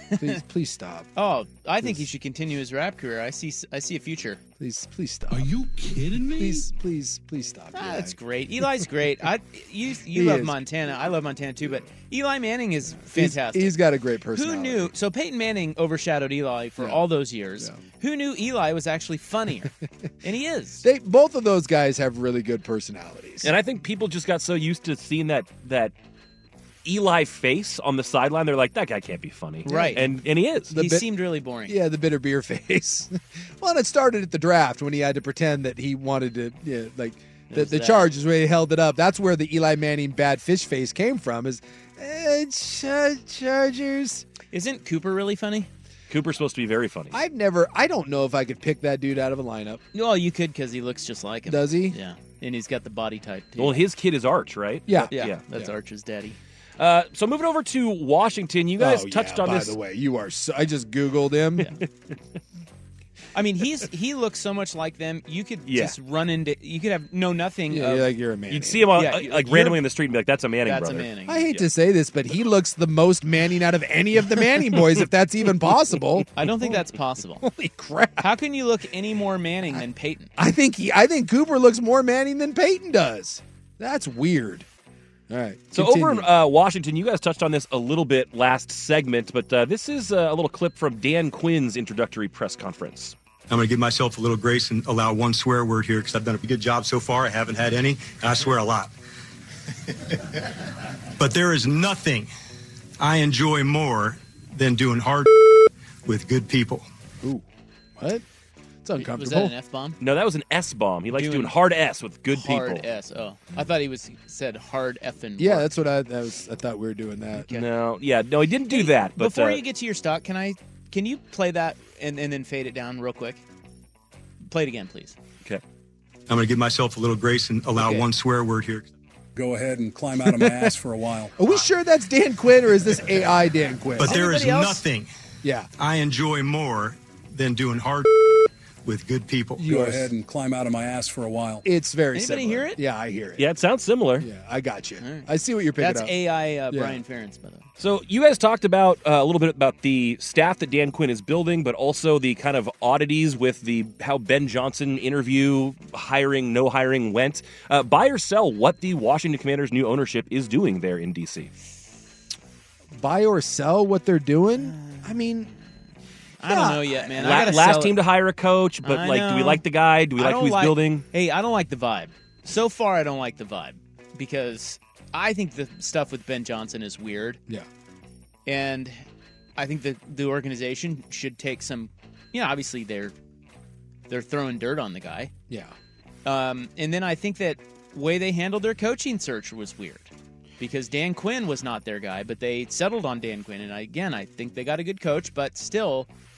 Please, please stop. Oh, I think he should continue his rap career. I see, I see a future. Please, please stop. Are you kidding me? Please, please, please stop. Ah, that's great. Eli's great. I, you, He you love is. Montana. I love Montana too. But Eli Manning is He's- fantastic. he's got a great Who personality. knew? So Peyton Manning overshadowed Eli for all those years. Who knew Eli was actually funnier? and he is. They both of those guys have really good personalities. And I think people just got so used to seeing that that Eli face on the sideline. They're like, that guy can't be funny, Right. And and he is. The He bit- seemed really boring. Yeah, the bitter beer face. well, and it started at the draft when he had to pretend that he wanted to, yeah, like the, There's the that. charge is where he held it up. That's where the Eli Manning bad fish face came from. Is eh, Char- Chargers. Isn't Cooper really funny? Cooper's supposed to be very funny. I've never. I don't know if I could pick that dude out of a lineup. Well, you could because he looks just like him. Does he? Yeah, and he's got the body type too. Well, his kid is Arch, right? Yeah. yeah, Yeah. that's Archer's daddy. Uh, so moving over to Washington, you guys Oh, touched yeah, on by this. the way, you are. So, I just googled him. I mean, he's he looks so much like them. You could Yeah. just run into. You could have know nothing. Yeah, of, you're like, you're a Manning. You'd see him on, uh, Yeah, like, like, randomly you're- in the street and be like, "That's a Manning That's a brother." Manning. I hate to say this, but he looks the most Manning out of any of the Manning boys, if that's even possible. I don't think that's possible. Holy crap! How can you look any more Manning than Peyton? I think he. I think Cooper looks more Manning than Peyton does. That's weird. All right. So continue. over in uh, Washington, you guys touched on this a little bit last segment, but uh, this is uh, a little clip from Dan Quinn's introductory press conference. I'm going to give myself a little grace and allow one swear word here because I've done a good job so far. I haven't had any, and I swear a lot. but there is nothing I enjoy more than doing hard with good people. Ooh, what? It's uncomfortable. Was that an F bomb? No, that was an S bomb. He likes doing, Doing- hard S with good Hard people. S. Oh, I thought he was said hard effing. Yeah, work. that's what I. That was, I thought we were doing that. No, yeah, no, he didn't do that. But Before uh, you get to your stock, can I can you play that and, and then fade it down real quick? Play it again, please. Okay. I'm going to give myself a little grace and allow one swear word here. Go ahead and climb out of my ass for a while. Are we sure that's Dan Quinn or is this AI Dan Quinn? But there is nothing Yeah. I enjoy more than doing hard with good people. Go ahead and climb out of my ass for a while. It's very Anybody similar. hear it? Yeah, I hear it. yeah, it sounds similar. Yeah, I got you. I see what you're picking That's up. AI uh, Yeah. Brian Ferentz, by the way. So you guys talked about uh, a little bit about the staff that Dan Quinn is building, but also the kind of oddities with the how Ben Johnson interview hiring, no hiring went. Uh, buy or sell what the Washington Commanders' new ownership is doing there in DC. Buy or sell what they're doing? I mean, I don't know yet, man. I La- gotta last sell team it. to hire a coach, but I like, do we know. like the guy? Do we I like don't who he's like- building? Hey, I don't like the vibe. So far, I don't like the vibe because I think the stuff with Ben Johnson is weird. Yeah. And I think the the organization should take some. You know, obviously they're they're throwing dirt on the guy. Yeah. Um, and then I think that way they handled their coaching search was weird because Dan Quinn was not their guy, but they settled on Dan Quinn. And I, again, I think they got a good coach, but still,